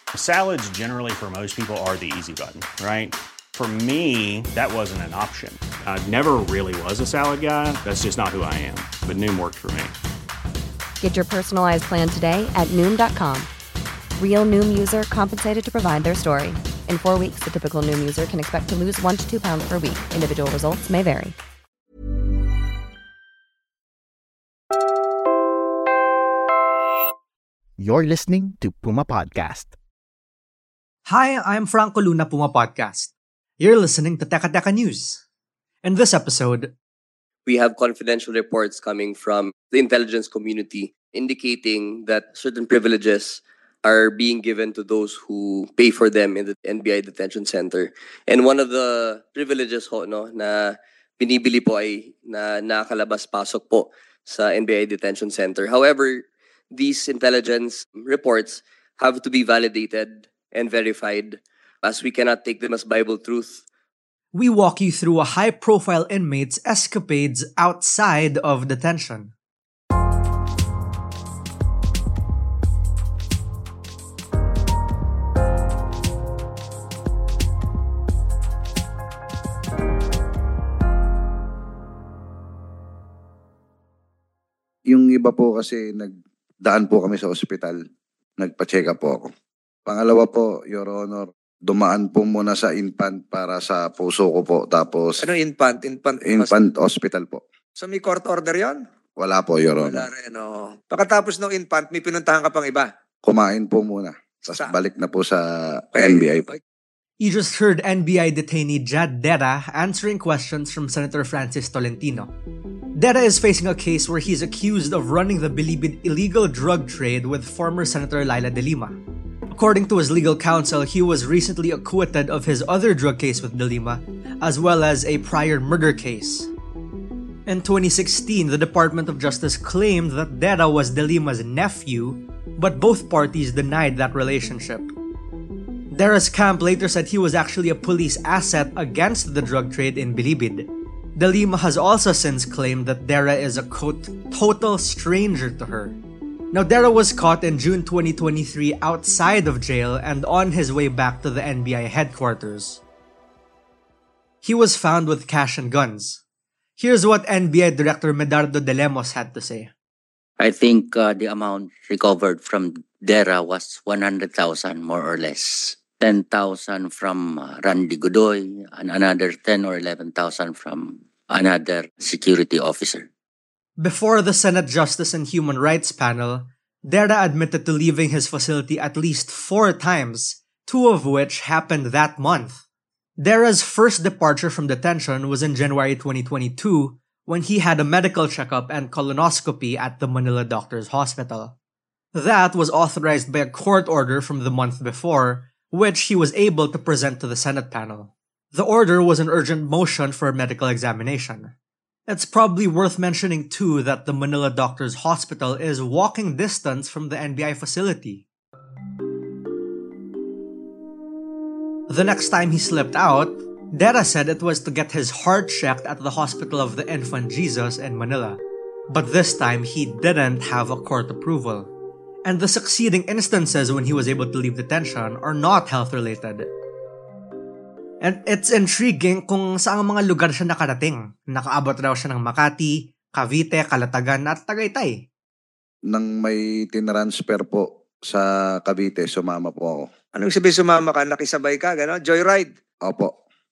Salads, generally, for most people, are the easy button, right? For me, that wasn't an option. I never really was a salad guy. That's just not who I am. But Noom worked for me. Get your personalized plan today at Noom.com. Real Noom user compensated to provide their story. In four weeks, the typical Noom user can expect to lose one to two pounds per week. Individual results may vary. You're listening to Puma Podcast. Hi, I'm Franco Luna Puma Podcast. You're listening to Teka Teka News. In this episode, we have confidential reports coming from the intelligence community indicating that certain privileges are being given to those who pay for them in the NBI detention center. And one of the privileges ho no na binibili po ay na nakalabas pasok po sa NBI detention center. However, these intelligence reports have to be validated and verified as we cannot take them as Bible truth. we walk you through a high profile inmate's escapades outside of detention. Yung iba po kasi nagdaan po kami sa ospital. Nagpa-check up po ako. Pangalawa po, Your Honor, dumaan po muna sa infant para sa puso ko po. Tapos, Ano infant? Infant, infant hospital po. So may court order yon? Wala po, Your Wala Honor. rin, oh. Pagkatapos ng infant, may pinuntahan ka pang iba. Kumain po muna. Tapos Sa- balik na po sa Okay. NBI po. You just heard NBI detainee Jad Dera answering questions from Senator Francis Tolentino. Dera is facing a case where he's accused of running the Bilibid illegal drug trade with former Senator Leila De Lima. According to his legal counsel, he was recently acquitted of his other drug case with De Lima, as well as a prior murder case. In 2016, the Department of Justice claimed that Dera was De Lima's nephew, but both parties denied that relationship. Dera's camp later said he was actually a police asset against the drug trade in Bilibid. De Lima has also since claimed that Dera is a quote, total stranger to her. Now, Dera was caught in June 2023 outside of jail and on his way back to the NBI headquarters. He was found with cash and guns. Here's what NBI Director Medardo De Lemos had to say. I think uh, the amount recovered from Dera was 100,000 more or less. 10,000 from uh, Randy Godoy and another 10 or 11,000 from another security officer. Before the Senate Justice and Human Rights panel, Dera admitted to leaving his facility at least four times, two of which happened that month. Dera's first departure from detention was in January 2022 when he had a medical checkup and colonoscopy at the Manila Doctors Hospital. That was authorized by a court order from the month before, which he was able to present to the Senate panel. The order was an urgent motion for a medical examination. It's probably worth mentioning too that the Manila Doctors Hospital is walking distance from the NBI facility. The next time he slipped out, Dera said it was to get his heart checked at the Hospital of the Infant Jesus in Manila. But this time he didn't have a court approval. And the succeeding instances when he was able to leave detention are not health related. And it's intriguing kung saang mga lugar siya nakarating. Nakaabot raw siya ng Makati, Cavite, Calatagan at Tagaytay. Nang may tinransfer po sa Cavite, sumama po ako. Anong sabi sumama ka? Nakisabay ka? Gano'n? Joyride? Opo.